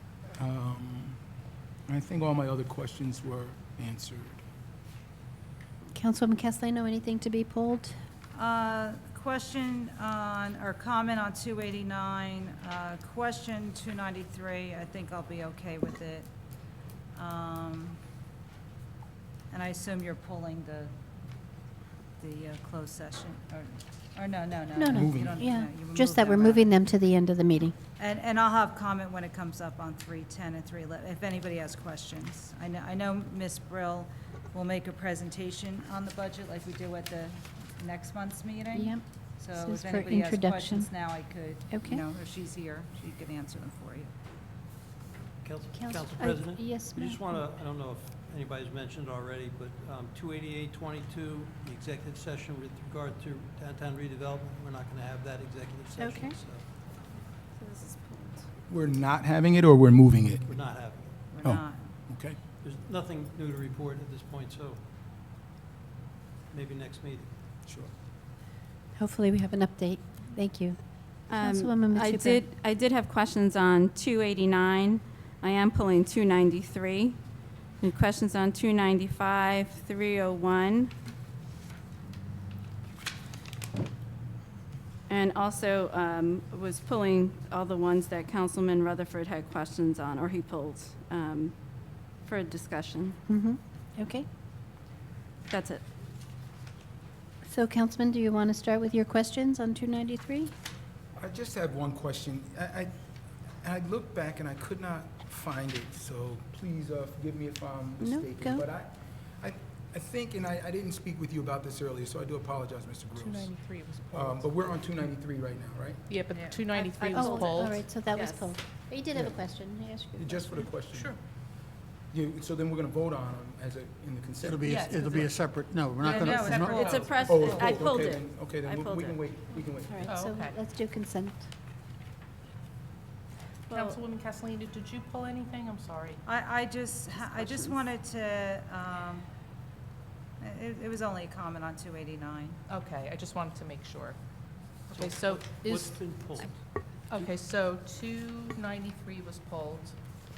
Um, I think all my other questions were answered. Councilwoman Castellano, anything to be pulled? Uh, Question on, or comment on 289, uh, question 293, I think I'll be okay with it. Um, And I assume you're pulling the, the uh, closed session, or, or no, no, no. No, you no, Um, don't- yeah, no, you just that we're removed moving out. them to the end of the meeting. And, and I'll have comment when it comes up on 310 and 311, if anybody has questions. I know, I know Ms. Brill will make a presentation on the budget like we do at the next month's meeting. Yep. This So is if for anybody has introduction. questions now, I could, Okay. you know, if she's here, she could answer them for you. Council, Council- Council uh, President? yes, I ma'am. just want to, I don't know if anybody's mentioned already, but um, 288-22, the executive session with regard to downtown redevelopment, we're not going to have that executive Okay. session, so We're not having it or we're moving it? we're not having it. We're Oh. not, Okay. There's nothing new to report at this point, so maybe next meeting. Sure. Hopefully, we have an update. Thank you. Um, Councilwoman I Matsuka. did, I did have questions on 289. I am pulling 293. And questions on 295, 301. And also um, was pulling all the ones that Councilman Rutherford had questions on, or he pulled um, for discussion. Mhm. Okay. That's it. So Councilman, do you want to start with your questions on 293? I just have one question. I, I, I looked back and I could not find it, so please uh, forgive me if I'm No, mistaken. go. But I, I, I think, and I, I didn't speak with you about this earlier, so I do apologize, Mr. Gross. 293 was Um, pulled. but we're on 293 right now, right? Yeah, but Yeah. I- 293 I- was Oh, pulled. all right, so that was Yes. pulled. But you did have a Yeah. question. May I ask you a Just for the question? question. You, so then we're going to vote on them as a, in the consent. It'll be, Yes, it'll be a separate, no, we're not Yeah, going no, it's to. separate. It's a Oh. press, Oh, it's I pulled. pulled Okay, it. then- Okay, I then we- pulled we can it. wait, we can wait. All Oh, right, so okay. let's do consent. Well- Councilwoman Castellino, did you pull anything? I'm sorry. I, I just, ha- I just wanted Questions? to, um, it, it was only a comment on 289. Okay, I just wanted to make sure. Okay, so What's is, been pulled? okay, so 293 was pulled,